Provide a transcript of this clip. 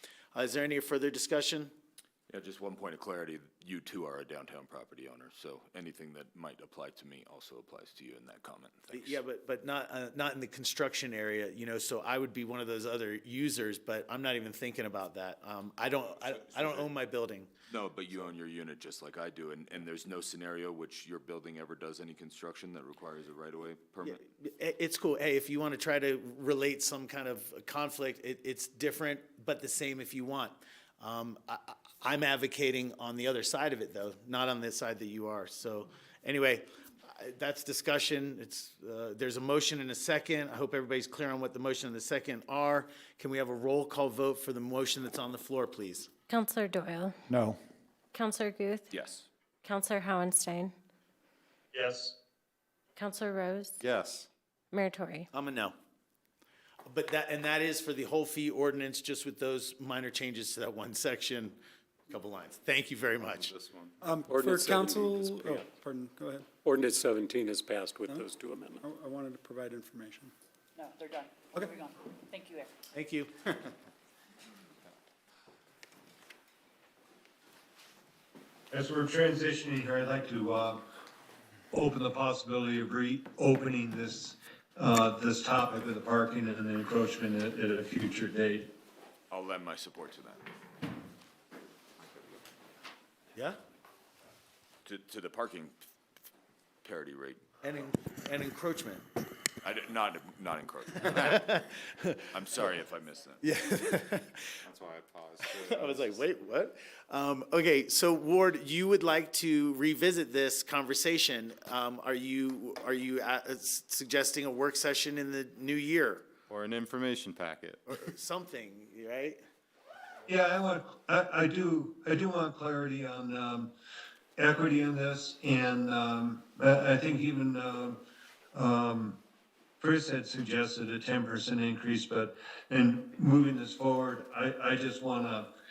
Uh, Is there any further discussion? Yeah, just one point of clarity, you too are a downtown property owner, so anything that might apply to me also applies to you in that comment. Thanks. Yeah, but, but not, uh, not in the construction area, you know, so I would be one of those other users, but I'm not even thinking about that. Um, I don't, I, I don't own my building. No, but you own your unit just like I do, and, and there's no scenario which your building ever does any construction that requires a right-of-way permit? I- it's cool. Hey, if you want to try to relate some kind of conflict, it, it's different, but the same if you want. Um, I, I- I'm advocating on the other side of it though, not on the side that you are. So anyway, I- that's discussion. It's, uh, there's a motion and a second. I hope everybody's clear on what the motion and the second are. Can we have a roll call vote for the motion that's on the floor, please? Counselor Doyle. No. Counselor Guth. Yes. Counselor Howenstein. yes, Counselor Rose. yes, Mayor Tory. I'm a no. But that, and that is for the whole fee ordinance, just with those minor changes to that one section, couple lines. Thank you very much. Um, For Ordinance 17 is council, oh, pardon, go ahead. Ordinance 17 is passed with those two amendments. I I wanted to provide information. No, they're done. Okay. Moving on. Thank you, Eric. Thank you. as we're transitioning here, I'd like to, uh, open the possibility of reopening this, uh, this topic of the parking and the encroachment at, at a future date. I'll lend my support to that, Yeah? to, to the parking parity rate, And, en- and encroachment. I, did- not, not encroaching. I'm sorry if I missed that. that's why I paused. I was like, wait, what? Um, okay, so Ward, you would like to revisit this conversation. Um, are you, are you uh, s- suggesting a work session in the new year? Or an information packet. Something, right? Yeah, I want, I, I do, I do want clarity on, um, equity in this and, um, I, I think even, um, um, Chris had suggested a ten percent increase, but in moving this forward, I, I just wanna,